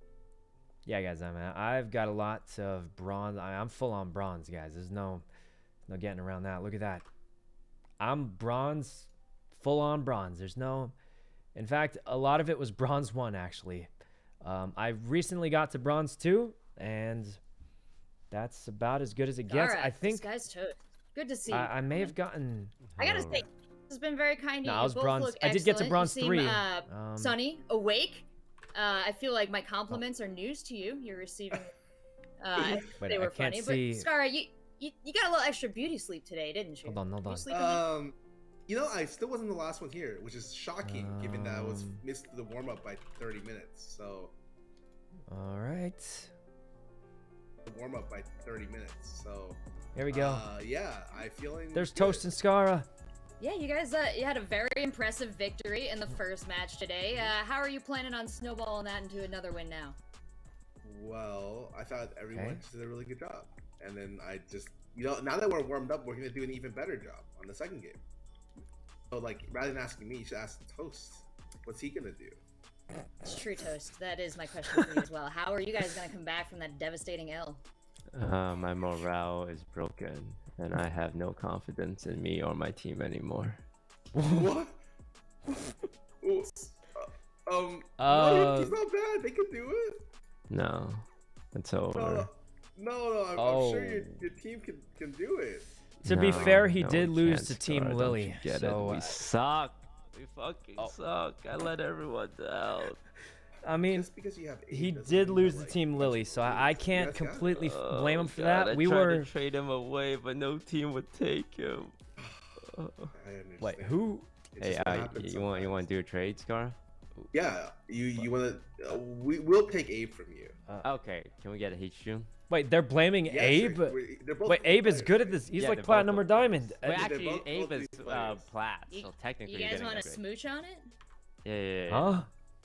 Yeah, guys, I'm. I've got a lot of bronze. I'm full on bronze, guys. There's no, no getting around that. Look at that. I'm bronze, full on bronze. There's no. In fact, a lot of it was bronze one actually. Um, I recently got to bronze two, and that's about as good as it gets. I think this guy's toast. Good to see. I, I may have gotten. I gotta say, this has been very kind No, of I was both bronze- look I did get to bronze you seem, three. Uh, Um, sunny, awake. Uh, I feel like my compliments are news to you. You're receiving. Uh, Wait, they I were can't funny, see- but Scarra, you, you you got a little extra beauty sleep today, didn't you? Hold on, hold on. sleeping? Um, you know, I still wasn't the last one here, which is shocking given that I was Um. missed the warm up by 30 minutes. So All right. The warm up by 30 minutes. So Here we go. Uh, yeah, I feeling. There's good. Toast and Scarra. Yeah, you guys uh, you had a very impressive victory in the first match today. Uh, how are you planning on snowballing that into another win now? Well, I thought everyone Okay. did a really good job, and then I just, you know, now that we're warmed up, we're gonna do an even better job on the second game. So, like, rather than asking me, you should ask Toast. What's he gonna do? It's true toast. That is my question for you as well. How are you guys gonna come back from that devastating ill? Uh, my morale is broken, and I have no confidence in me or my team anymore. what? Oh, Um, Uh, no, he's not bad. They could do it. No, it's No, over. no, no. I'm, I'm sure your, your team can can do it. To be fair, he no did lose chance, to Team Scar, Lily. Get so, it? We uh, suck. We fucking suck. I let everyone down. I mean, Just because you have eight he did lose that, to like, Team Lily, so I, I can't guys got it. completely f- blame him for Oh, God, that. I we tried were. to trade him away, but no team would take him. I Wait, who? It's Hey, just what uh, happens you want you want to do a trade, Scar? Yeah, you you want to? Uh, we will take Abe from you. okay, can we get a H June? Wait, they're blaming Yeah, Abe. sure, we- they're Wait, good Abe is good at this. He's Yeah, like platinum or diamond. Well, Uh, actually, both- Abe both is these uh, plat, You- so technically You you're guys want to smooch on it? Yeah, yeah, yeah. Huh?